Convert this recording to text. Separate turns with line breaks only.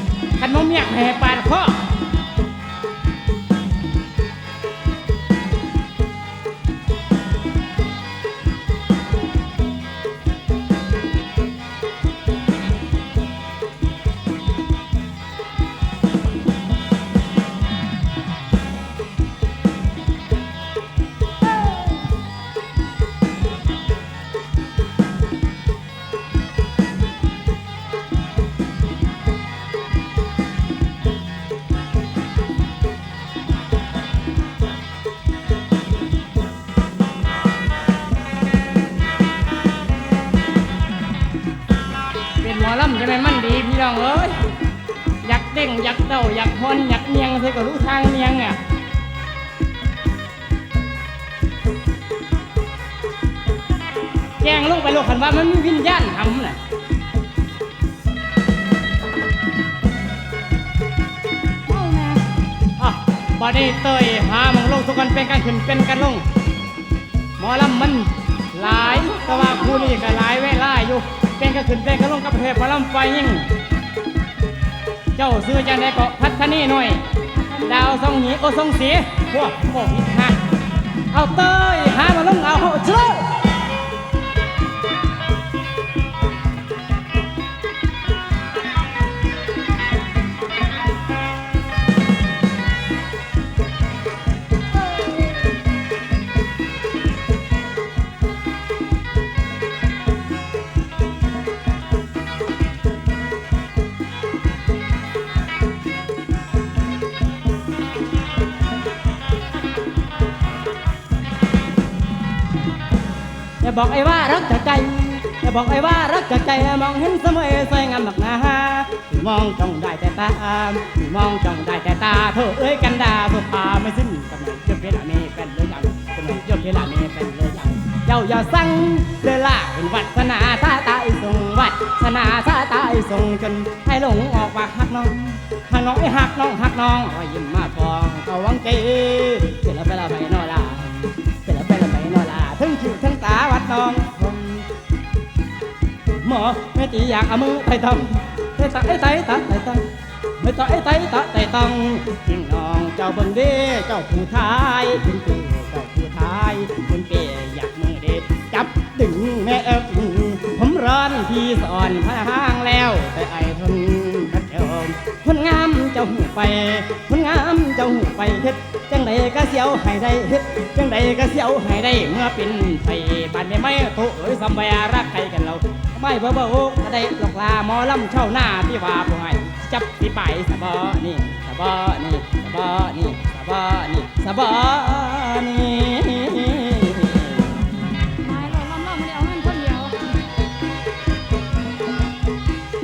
ขันมเมียกแห่ปาดคอ ต้งอยากเดาอยากฮอนอยากเนียงเธอก็รู้ทางเนียงอะแกงลงไปโลกขันว่ามันมีวิญญาณทำน่ะ
เอาแม่
อะบอดี้เตยหาหมองลงทุกคนเป็นกันขึ้นเป็นกันลง หมอลำมันหลายแต่ว่าคู่นี้ก็หลายเวลาอยู่ เป็นกันขึ้นเป็นกันลงกับประเทศหมอลำไฟยิ่งเจ้าซื้อจังได้ก็พัฒนีหน่อย ดาวทรงหีโอทรงสีพวกโมกิฮะเอาเตยหามาลงเอาเชื่อ บอกไอ้ว่ารักจากใจอย่าบอกไอ้ว่ารักจากใจมองเห็นเสมอสวยงามหนักหนามองจ้องได้แต่ตามองจ้องได้แต่ตาเธอเอ้ยกันดาสุภาไม่สิ้นกำลังจะเป็นอันนี้เป็นเลยยังกำลังจะเป็นอันนี้เป็นเลยยังเจ้าอย่าสั่งเดล่าเป็นวัฒนาตาตาอีทรงวัฒนาตาตาอีทรงจนให้หลงออกว่าหักน้องหักน้องไอ้หักน้องหักน้องรอยยิ้มมาฟองเขาวังใจเสร็จแล้วไปละไปนอลา งคิวทั้งตาวัดน้องคงหมอไม่ตีอยากเอามือไต่ตองไต่ตาไอ้ไต่ตาไต่ตองไม่ต่อไอ้ไต่ตาไต่ตองจริงน้องเจ้าบิ่งเด้เจ้าผู้ทายเป็นเปเจ้าผู้ทายเป็นเปอยากมือเด็ดจับดึงแม่เอิบผมร้อนพี่สอนพาห้างแล้ว แต่ไอ้ทนพัดเอมคนงามเจ้าหูไปคนงามเจ้าหูไปเฮ็ด จังใดก็เสียวให้ได้เฮ็ดจังใดก็เสียวให้ได้เมื่อเป็นไทยบ้านไม่ไม่โตเอ้ยสมัยรักใครกันเราไม่เบ่เบ่ก็ได้หลอกลาหมอลำเช่าหน้าที่ว่าผู้ให้จับที่ไปสบอนี่สบอนี่สบอนี่สบอนี่สบอนี่